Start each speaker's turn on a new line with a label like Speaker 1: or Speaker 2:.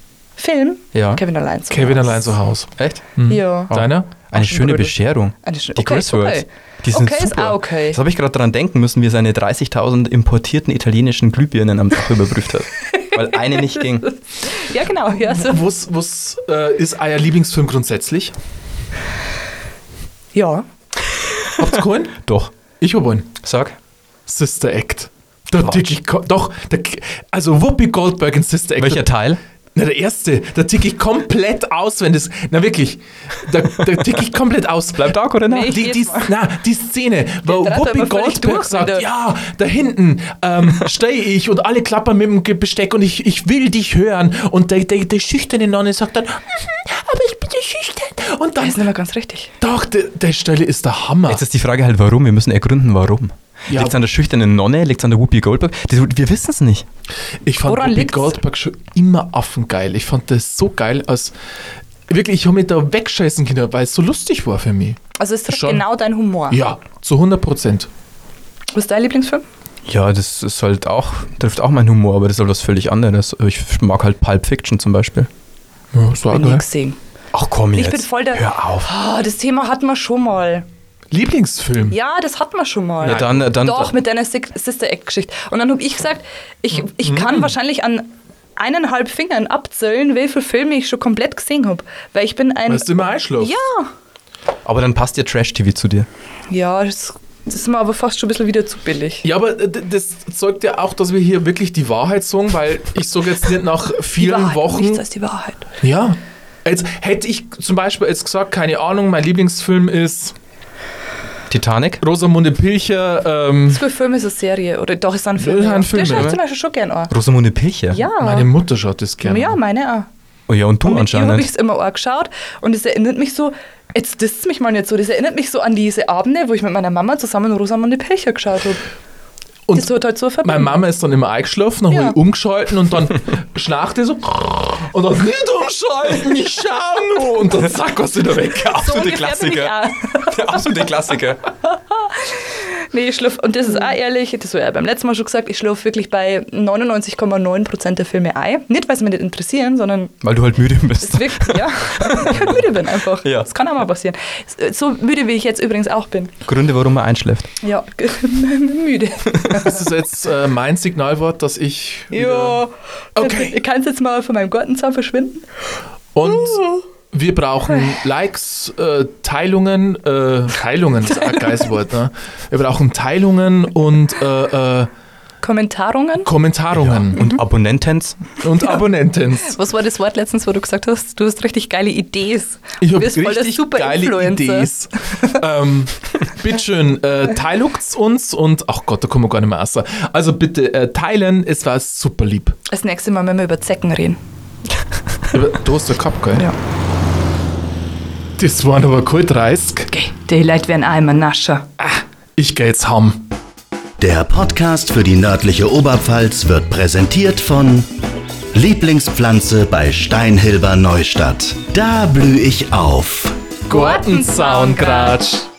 Speaker 1: Film?
Speaker 2: Ja.
Speaker 1: Kevin allein zu
Speaker 3: Kevin Mhm.
Speaker 1: Hause.
Speaker 3: allein zu Hause.
Speaker 2: Echt?
Speaker 1: Ja.
Speaker 3: Deiner?
Speaker 2: Eine schöne
Speaker 1: Aschenbrödel.
Speaker 2: Bescherung.
Speaker 1: Eine schöne-
Speaker 2: die
Speaker 1: okay, ist
Speaker 2: Chriswords.
Speaker 1: okay.
Speaker 2: Die sind
Speaker 1: Okay, ist
Speaker 2: super.
Speaker 1: auch okay.
Speaker 2: Das habe ich gerade dran denken müssen, wie er seine 30.000 importierten italienischen Glühbirnen am Dach überprüft hat. Weil eine nicht ging.
Speaker 1: Ja, genau. Ja, so.
Speaker 3: Was, was äh, ist euer Lieblingsfilm grundsätzlich?
Speaker 1: ja.
Speaker 3: Habt ihr keinen?
Speaker 2: Doch.
Speaker 3: Ich hab einen.
Speaker 2: Sag.
Speaker 3: Sister Act. Da tick ich, ko- doch, da, also Whoopi Goldberg in Sister Act.
Speaker 2: Welcher
Speaker 3: da,
Speaker 2: Teil?
Speaker 3: na, der erste, da tick ich komplett aus, wenn das, na wirklich, da, da tick ich komplett aus.
Speaker 2: Bleibt da oder
Speaker 1: Nee.
Speaker 2: nicht?
Speaker 3: die,
Speaker 1: jedes
Speaker 3: die,
Speaker 1: Mal.
Speaker 3: na, die Szene, wo
Speaker 1: dreht
Speaker 3: Whoopi
Speaker 1: aber völlig
Speaker 3: Goldberg
Speaker 1: durch
Speaker 3: sagt,
Speaker 1: wieder.
Speaker 3: ja, da hinten ähm, stehe ich und alle klappern mit dem Ge- Besteck und ich, ich will dich hören. Und der, der, der schüchterne Nonne sagt dann, "Mhm, aber ich bin so schüchtern. Und
Speaker 1: Das
Speaker 3: dann,
Speaker 1: ist nicht mehr ganz richtig.
Speaker 3: doch, der, der Stelle ist der Hammer.
Speaker 2: Jetzt ist die Frage halt, warum? Wir müssen ergründen, warum.
Speaker 3: Ja.
Speaker 2: Liegt es an der schüchternen Nonne? Liegt es an der Whoopi Goldberg? Das, wir wissen es nicht.
Speaker 3: Ich fand
Speaker 1: Woran
Speaker 3: Whoopi
Speaker 1: liegt's?
Speaker 3: Goldberg schon immer affengeil. Ich fand das so geil, als wirklich, ich habe mich da wegscheißen können, weil es so lustig war für mich.
Speaker 1: Also es trifft
Speaker 3: Schon.
Speaker 1: genau dein Humor.
Speaker 3: Ja, zu 100 Prozent.
Speaker 1: Was ist dein Lieblingsfilm?
Speaker 2: Ja, das ist halt auch, trifft auch meinen Humor, aber das ist halt was völlig anderes. Ich mag halt Pulp Fiction zum Beispiel.
Speaker 3: Ja, das war
Speaker 1: Bin nie
Speaker 3: geil.
Speaker 1: gesehen.
Speaker 2: Ach komm
Speaker 1: Ich
Speaker 2: jetzt.
Speaker 1: bin voll der.
Speaker 2: Hör auf.
Speaker 1: Ah, das Thema hatten wir schon mal.
Speaker 3: Lieblingsfilm.
Speaker 1: Ja, das hatten wir schon mal.
Speaker 2: Ja, dann,
Speaker 3: äh,
Speaker 2: dann,
Speaker 1: Doch, mit deiner Si- Sister Act-Geschichte. Und dann habe ich gesagt, ich, ich
Speaker 3: Mhm.
Speaker 1: kann wahrscheinlich an eineinhalb Fingern abzählen, wie viele Filme ich schon komplett gesehen habe. Weil ich bin ein.
Speaker 3: Weißt du, immer einschlafen.
Speaker 1: ja,
Speaker 2: aber dann passt ja Trash-TV zu dir.
Speaker 1: ja, das, das ist mir aber fast schon ein bisschen wieder zu billig.
Speaker 3: Ja, aber äh, d- das zeugt ja auch, dass wir hier wirklich die Wahrheit sagen, weil ich sage jetzt nicht nach
Speaker 1: Die
Speaker 3: vielen
Speaker 1: Wahrheit,
Speaker 3: Wochen.
Speaker 1: Nichts als die Wahrheit.
Speaker 3: Ja. Jetzt hätte ich zum Beispiel jetzt gesagt, keine Ahnung, mein Lieblingsfilm ist
Speaker 2: Titanic?
Speaker 3: Rosamunde Pilcher. Ähm,
Speaker 1: Zwölf Filme ist eine Serie. Oder doch, ist ein Film.
Speaker 3: Das ist ein Film,
Speaker 1: Den schaue ich
Speaker 3: ja.
Speaker 1: zum Beispiel schon gern an.
Speaker 2: Rosamunde Pilcher?
Speaker 1: Ja.
Speaker 3: Meine Mutter schaut das gerne.
Speaker 1: Ah. ja, meine auch.
Speaker 2: Oh ja, und du
Speaker 1: Und mit ihr habe ich
Speaker 2: anscheinend.
Speaker 1: es immer angeschaut und es erinnert mich so, jetzt disst mich mal nicht so, das erinnert mich so an diese Abende, wo ich mit meiner Mama zusammen Rosamunde Pilcher geschaut habe.
Speaker 3: Und
Speaker 1: Das wird halt so verbunden.
Speaker 3: Meine Mama ist dann immer eingeschlafen, dann
Speaker 1: Ja.
Speaker 3: habe ich umgeschalten und dann schnarcht er so und dann nicht umschalten, ich schau nur und dann zack, was wieder weg.
Speaker 1: so
Speaker 2: absolute
Speaker 1: ungefähr bin ich
Speaker 2: Klassiker.
Speaker 1: auch.
Speaker 2: Der absolute Klassiker.
Speaker 1: Nee, ich schlaf, und das ist auch ehrlich, das habe ich ja beim letzten Mal schon gesagt, ich schlafe wirklich bei 99,9% der Filme ein. Nicht, weil sie mich nicht interessieren, sondern
Speaker 2: Weil du halt müde
Speaker 1: es
Speaker 2: bist.
Speaker 1: wirkt, ja, ich halt müde bin einfach.
Speaker 2: Ja.
Speaker 1: Das kann auch mal passieren. So müde, wie ich jetzt übrigens auch bin.
Speaker 2: Gründe, warum man einschläft.
Speaker 1: Ja, müde.
Speaker 3: Das ist jetzt äh, mein Signalwort, dass ich.
Speaker 1: Ja.
Speaker 3: Okay.
Speaker 1: Ich kann es jetzt mal von meinem Gartenzaun verschwinden.
Speaker 3: Und
Speaker 1: Uh.
Speaker 3: wir brauchen Likes, äh, Teilungen, äh, Teilungen ist auch ein geiles Wort, ne? Wir brauchen Teilungen und äh, äh,
Speaker 1: Kommentarungen?
Speaker 3: Kommentarungen
Speaker 1: Mhm.
Speaker 2: Und Abonnentens?
Speaker 3: und, und Abonnenten.
Speaker 1: Was war das Wort letztens, wo du gesagt hast, du hast richtig geile Ideen?
Speaker 3: Ich
Speaker 1: du
Speaker 3: habe
Speaker 1: bist voll der
Speaker 3: richtig
Speaker 1: super
Speaker 3: geile
Speaker 1: Influencer.
Speaker 3: Idees. ähm, bitteschön, äh, teiluckt's uns und ach Gott, da kommen wir gar nicht mehr raus. Also bitte äh, teilen, es war super lieb.
Speaker 1: Das nächste Mal, wenn wir über Zecken reden.
Speaker 3: Aber Du hast ja gehabt, gell?
Speaker 1: Ja.
Speaker 3: Das waren aber cool 30.
Speaker 1: Okay, die Leute werden auch immer nascher.
Speaker 3: Ich geh jetzt heim.
Speaker 4: Der Podcast für die nördliche Oberpfalz wird präsentiert von Lieblingspflanze bei Steinhilber Neustadt. Da blühe ich auf.
Speaker 3: Gartenzaungratsch.